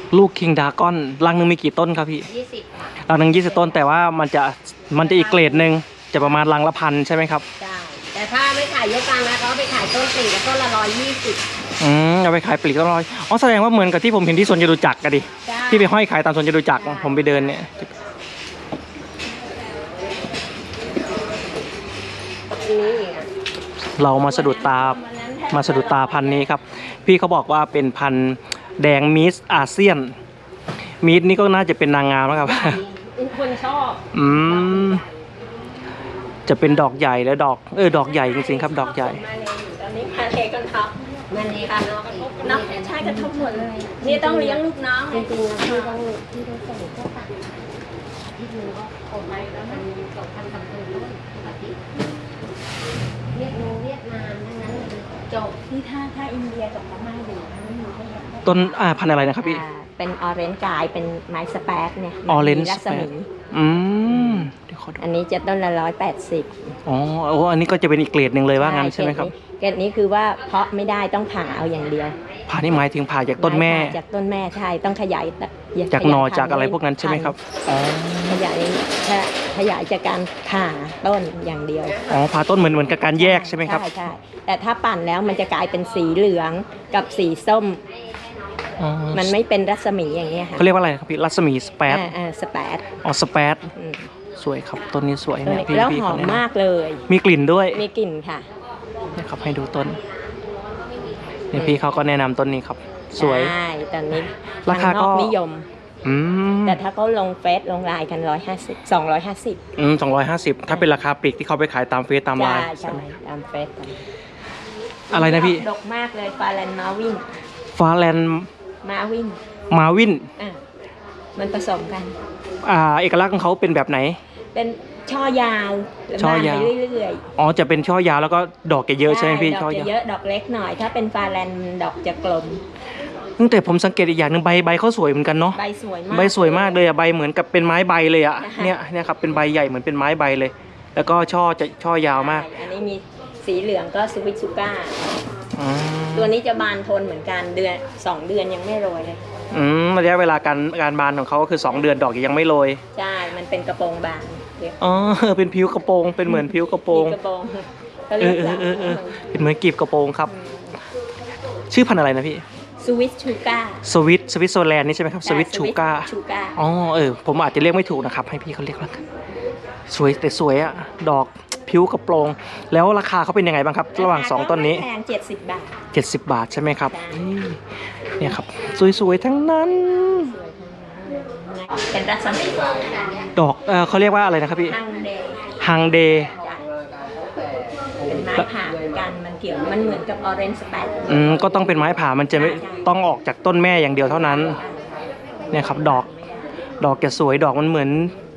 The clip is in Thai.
ลูกคิงดากอนรังหนึ่งมีกี่ต้นครับพี่ยี่สิบค่ะรังหนึ่งยี่สิบต้น แต่ว่ามันจะมันจะอีกเกรดหนึ่งจะประมาณรังละพันใช่ไหมครับใช่แต่ถ้าไม่ขายยกกลางนะเขาไปขายต้นปลีกกับต้นละร้อยยี่สิบอืมเอาไปขายปลีกต้นร้อยอ๋อแสดงว่าเหมือนกับที่ผมเห็นที่สวนจตุจักรกันดิใช่ที่ไปห้อยขายตามสวนจตุจักรผมไปเดินเนี่ย นี่อะเรามาสะดุดตา มาสะดุดตาพันธุ์นี้ครับ พี่เขาบอกว่าเป็นพันธุ์แดงมิสอาเซียน มิสนี่ก็น่าจะเป็นนางงามนะครับ เป็นคนชอบอืม จะเป็นดอกใหญ่และดอก เออ ดอกใหญ่จริงๆครับ ดอกใหญ่ มาเลยอยู่ตอนนี้มาเลยกันท็อปมันนี่ค่ะน้องเนาะใช่กระทบหมดเลย นี่ต้องเลี้ยงลูกน้องจริงๆแล้วที่ต้องที่ต้องส่งพวกต่างที่นึงก็โอนไปแล้วมันสองพันสามพันด้วยปกติเวียดนามเวียดนามทั้งนั้นเลย จบนี่ถ้าถ้าอินเดียกับพม่าอยู่นะไม่มีให้เห็นต้นอ่าพันธุ์อะไรนะครับพี่ อ่าเป็นออเรนจ์กายเป็นไม้สแปดเนี่ย Orange มีรัศมี อืมเดี๋ยวขอดูอันนี้จะต้นละร้อยแปดสิบอ๋อโอ้อันนี้ก็จะเป็นอีกเกรดหนึ่งเลยว่างั้นใช่ไหมครับเกรดนี้คือว่าเพาะไม่ได้ต้องผ่าเอาอย่างเดียวผ่านี่หมายถึงผ่าจากต้นแม่ ไผ่าจากต้นแม่ใช่ต้องขยายขยายจากหนอพัธุ์จากอะไรพวกนั้นใช่ไหมครับอ๋อ ขยาย ขยายจากการผ่าต้นอย่างเดียวอ๋อผ่าต้นเหมือนเหมือนกับการแยกใช่ไหมครับ ใช่ใช่แต่ถ้าปั่นแล้วมันจะกลายเป็นสีเหลืองกับสีส้ม อ๋อมันไม่เป็นรัศมีอย่างเงี้ยค่ะเขาเรียกว่าอะไรครับพี่รัศมีสเปดอ่าอ่าสแปดอ๋อสเปดอืมสวยครับต้นนี้สวยตัวเนี่ยนี้พี่แล้วพี่หอเขามแนะนำมากเลย มีกลิ่นด้วยมีกลิ่นค่ะ นะครับให้ดูต้นเนี่ยพี่เขาก็แนะนำต้นนี้ครับ สวย ใช่ตอนนี้ราคาก็ ทงนอนิยม อืมแต่ถ้าเขาลงเฟซลงไลน์กันร้อยห้าสิบสองร้อยห้าสิบอืมสองร้อยห้าสิบถ้าเป็นราคาปลีกที่เขาไปขายตามเฟซตามไลใช่น์ใช่ตามเฟซอะไรนะพี่ดกมากเลยฟาแลนมาวินฟ้าแลนด์มาวินมาวินอะมันผสมกัน อ่าเอกลักษณ์ของเขาเป็นแบบไหน เป็นช่อยาวแล้วช่อมายาวไปเรื่อยอ๋อจะเป็นช่อยาวแล้วก็ดอกจะๆเยอะใช่ไหมพี่ดช่ออกจะยาวเยอะดอกเล็กหน่อย ถ้าเป็นฟาแลนดอกจะกลมตั้ง แต่ผมสังเกตอีกอย่างหนึ่งใบใบเขาสวยเหมือนกันเนาะใบสวยมากใบสวยมากเลยอะใบเหมือนกับเป็นไม้ใบเลยอะนะคะเนี่ยเนี่ยครับเป็นใบใหญ่เหมือนเป็นไม้ใบเลย แล้วก็ช่อจะช่อยาวมาก อันนี้มีสีเหลืองก็สวิตชูก้าอืมตัวนี้จะบานทนเหมือนกันเดือนสองเดือนยังไม่โรยเลยอืมระยะเวลาการการบานของเขาก็คือ 2 เดือนดอกยังไม่โรยใช่มันเป็นกระโปรงบานเรียกอ๋อเป็นผิวกระโปรงเป็นเหมือนผิวกระโปรงมีกระโปรงก็เอเรียอกเออเออเออหลังเป็นเหมือนกีบกระโปรงครับ ชื่อพันธุ์อะไรนะพี่ สวิตชูก้าสวิตสวิตเซอร์แลนด์นี่ใช่ไหมครับสวิตชูก้าชูก้าอ๋อเออผมอาจจะเรียกไม่ถูกนะครับให้พี่เขาเรียกแล้วกันสวยแต่สวยอะดอกผิวกระโปรง แล้วราคาเขาเป็นยังไงบ้างครับ ระหว่าง 2 ต้นนี้แพงเจ็ดสิบบาท 70 บาทใช่ไหมครับใช่นี่เนี่ยครับ สวยๆทั้งนั้น เป็นรัศมีดอกเออเขาเรียกว่าอะไรนะครับพี่ฮังเดย์ฮังเดย์เป็นไม้ผ่า ขียวๆมันเหมือนกับออเรนจ์สแปด อืมก็ต้องเป็นไม้ผ่ามันจะไม่ต้องออกจากต้นแม่อย่างเดียวเท่านั้น เนี่ยครับดอกดอกจะสวยดอกมันเหมือน